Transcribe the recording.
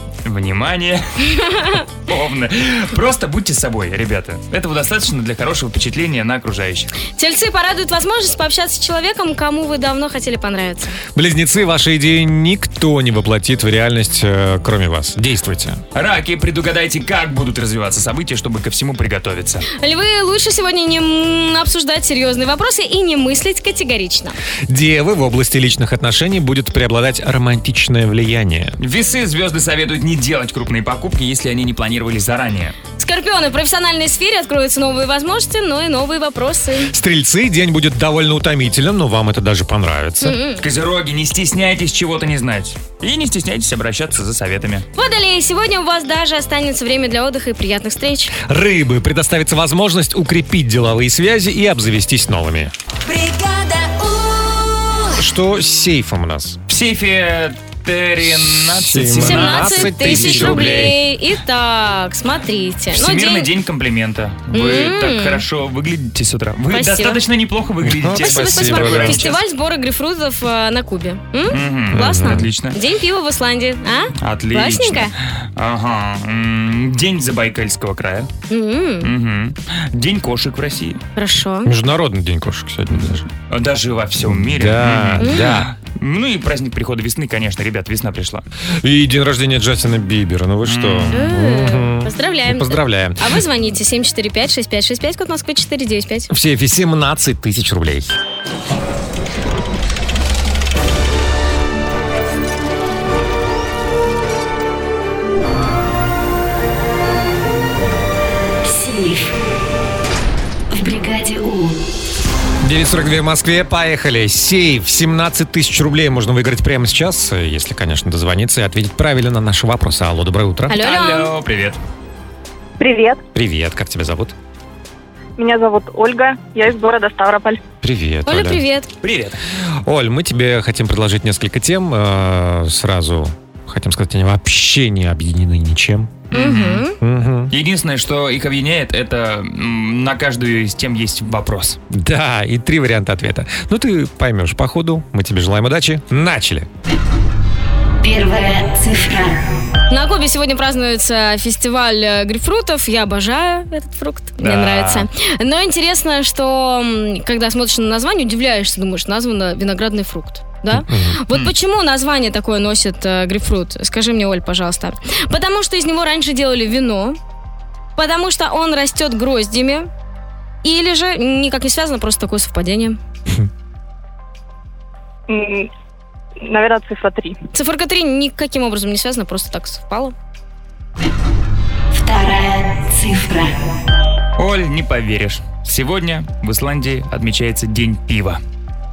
Внимание. Овны. Просто будьте собой, ребята. Этого достаточно для хорошего впечатления на окружающих. Тельцы порадует возможность пообщаться с человеком, кому вы давно хотели понравиться. Близнецы, ваши идеи никто не воплотит в реальность, э, кроме вас. Действуйте. Раки, предугадайте, как будут развиваться события, чтобы ко всему приготовиться. Львы, лучше сегодня не м, обсуждать серьезные вопросы и не мыслить категорично. Девы, в области личных отношений будет преобладать романтичное влияние. Весы звезды советуют не делать крупные покупки, если они не планировались заранее. Скорпионы, в профессиональной сфере откроются новые возможности, но и новые вопросы. Стрельцы, день будет довольно утомительным, но вам это даже понравится. Мгм. Козероги, не стесняйтесь чего-то не знать. И не стесняйтесь обращаться за советами. Водолеи, сегодня у вас даже останется время для отдыха и приятных встреч. Рыбы, предоставится возможность укрепить деловые связи и обзавестись новыми. Бригада У. Что с сейфом у нас? В сейфе 13 Семнадцать 17 тысяч рублей. Итак, смотрите. Ну, Всемирный день- день комплимента. Вы М. так хорошо выглядите с утра. Вы Спасибо. достаточно неплохо выглядите. Спасибо, спасибо. Фестиваль сбора грейпфрутов э, на Кубе. М? Мгм. Классно. Отлично. День пива в Исландии. А? Отлично. Классненько? Ага. М, День Забайкальского края. М, Мгм. День кошек в России. Хорошо. Международный день кошек сегодня даже. А Даже во всем мире. Да, Мгм. да. Ну и праздник прихода весны, конечно, ребят, весна пришла. И день рождения Джастина Бибера. Ну вы что? Э, Мгм. Поздравляем. Ну, Поздравляем. А вы звоните 745-6565, код Москвы 495. В сейфе 17 тысяч рублей. Сейф. В бригаде У. 9.42 в Москве. Поехали. Сейф. 17 тысяч рублей можно выиграть прямо сейчас, э, если, конечно, дозвониться и ответить правильно на наши вопросы. Алло, доброе утро. Алло, алло. Алло, привет. Привет, Привет, как тебя зовут? меня зовут Ольга, я из города Ставрополь. Привет, Оля. Привет. Оль, мы тебе хотим предложить несколько тем. э, сразу хотим сказать, они вообще не объединены ничем. Мгм. Единственное, что их объединяет, это м, на каждую из тем есть вопрос. Да, и три варианта ответа. Ну, ты поймешь по ходу. Мы тебе желаем удачи. Начали. Первая цифра. На Кубе сегодня празднуется фестиваль э, грейпфрутов. Я обожаю этот фрукт. Мне Да. нравится. Но интересно, что м, когда смотришь на название, удивляешься, думаешь, названо виноградный фрукт. Да? Вот почему название такое носит э, грейпфрут? Скажи мне, Оль, пожалуйста. Потому что из него раньше делали вино, потому что он растет гроздями, или же никак не связано, просто такое совпадение. М, Наверное, цифра 3. Циферка 3 никаким образом не связана, просто так совпало. Вторая цифра. Оль, не поверишь. Сегодня в Исландии отмечается День пива.